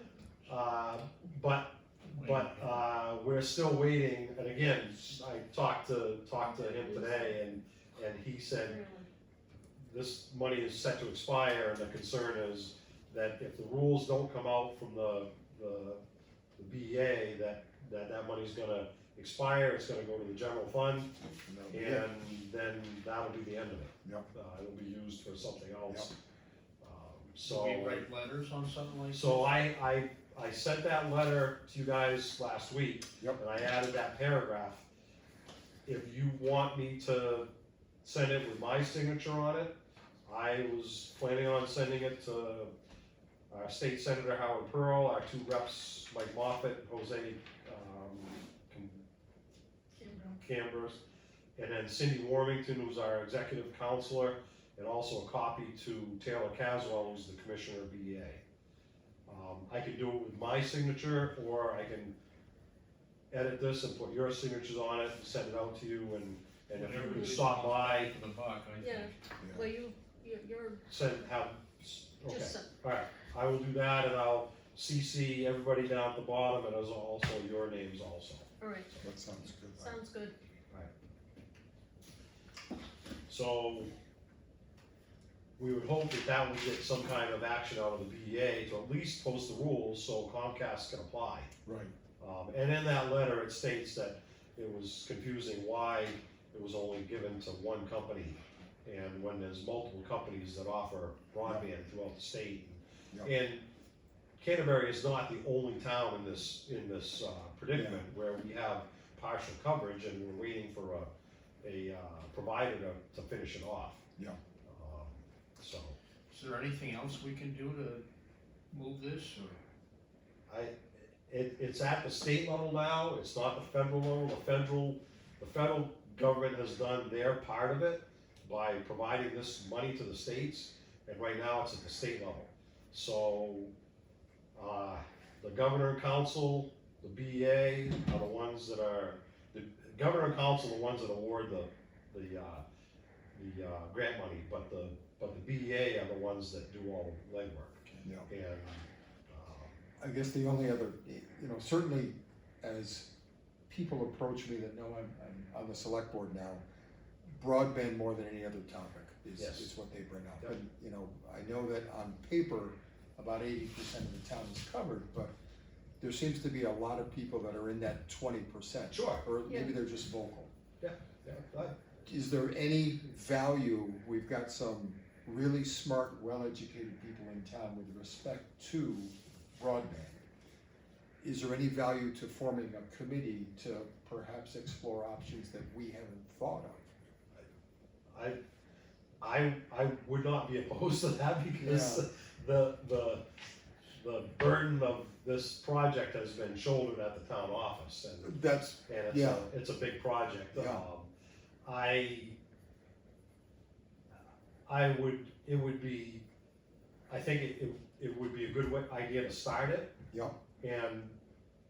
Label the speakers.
Speaker 1: uh, but, but, uh, we're still waiting, and again, I talked to, talked to him today, and, and he said, this money is set to expire, and the concern is that if the rules don't come out from the, the, the BEA, that, that that money's gonna expire, it's gonna go to the general fund, and then that'll be the end of it.
Speaker 2: Yep.
Speaker 1: Uh, it'll be used for something else. Um,
Speaker 3: So
Speaker 1: So.
Speaker 3: we write letters on something like?
Speaker 1: So I, I, I sent that letter to you guys last week.
Speaker 2: Yep.
Speaker 1: And I added that paragraph. If you want me to send it with my signature on it, I was planning on sending it to our state senator Howard Pearl, our two reps, Mike Moffett, Jose, um, Cambers, and then Cindy Warmington, who's our executive counselor, and also a copy to Taylor Caswell, who's the commissioner of BEA. Um, I can do it with my signature, or I can edit this and put your signatures on it and send it out to you, and, and if you
Speaker 3: Whatever
Speaker 1: can
Speaker 3: it is,
Speaker 1: stop by,
Speaker 3: For the buck, I
Speaker 4: Yeah.
Speaker 3: think.
Speaker 4: Well, you, you're, you're
Speaker 1: send, have, okay,
Speaker 4: just,
Speaker 1: alright, I will do that, and I'll CC everybody down at the bottom, and as also your names also.
Speaker 4: all right,
Speaker 2: That sounds good.
Speaker 4: sounds good.
Speaker 1: So we would hope that that would get some kind of action out of the BEA to at least post the rules so Comcast can apply.
Speaker 2: Right,
Speaker 1: Um, and in that letter, it states that it was confusing why it was only given to one company. And when there's multiple companies that offer broadband throughout the state.
Speaker 2: Yeah.
Speaker 1: And Canterbury is not the only town in this, in this uh, predicament where we have partial coverage and we're waiting for a, a uh, provider to, to finish it off.
Speaker 2: Yeah.
Speaker 1: Um, So,
Speaker 3: Is there anything else we can do to move this or?
Speaker 1: I, it, it's at the state level now, it's not the federal level, the federal, the federal government has done their part of it by providing this money to the states, and right now it's at the state level. So, uh, the governor and council, the BEA are the ones that are, the governor and council are the ones that award the, the, uh, the, uh, grant money, but the, but the BEA are the ones that do all the legwork.
Speaker 2: yeah.
Speaker 1: And, um,
Speaker 2: I guess the only other, you know, certainly as people approach me that know I'm, I'm on the select board now, broadband more than any other topic is,
Speaker 1: Yes.
Speaker 2: is what they bring up.
Speaker 1: Yep.
Speaker 2: And, you know, I know that on paper, about eighty percent of the town is covered, but there seems to be a lot of people that are in that twenty percent.
Speaker 1: Sure.
Speaker 2: Or
Speaker 4: Yeah.
Speaker 2: maybe they're just vocal.
Speaker 1: Yeah, but-
Speaker 2: Is there any value, we've got some really smart, well-educated people in town with respect to broadband. Is there any value to forming a committee to perhaps explore options that we haven't thought of?
Speaker 1: I, I, I would not be opposed to that because the, the, the burden of this project has been shouldered at the town office and,
Speaker 2: That's,
Speaker 1: and it's
Speaker 2: Yeah.
Speaker 1: a, it's a big project.
Speaker 2: Yeah.
Speaker 1: Um, I, I would, it would be, I think it, it- it would be a good wa- idea to start it.
Speaker 2: yeah,
Speaker 1: And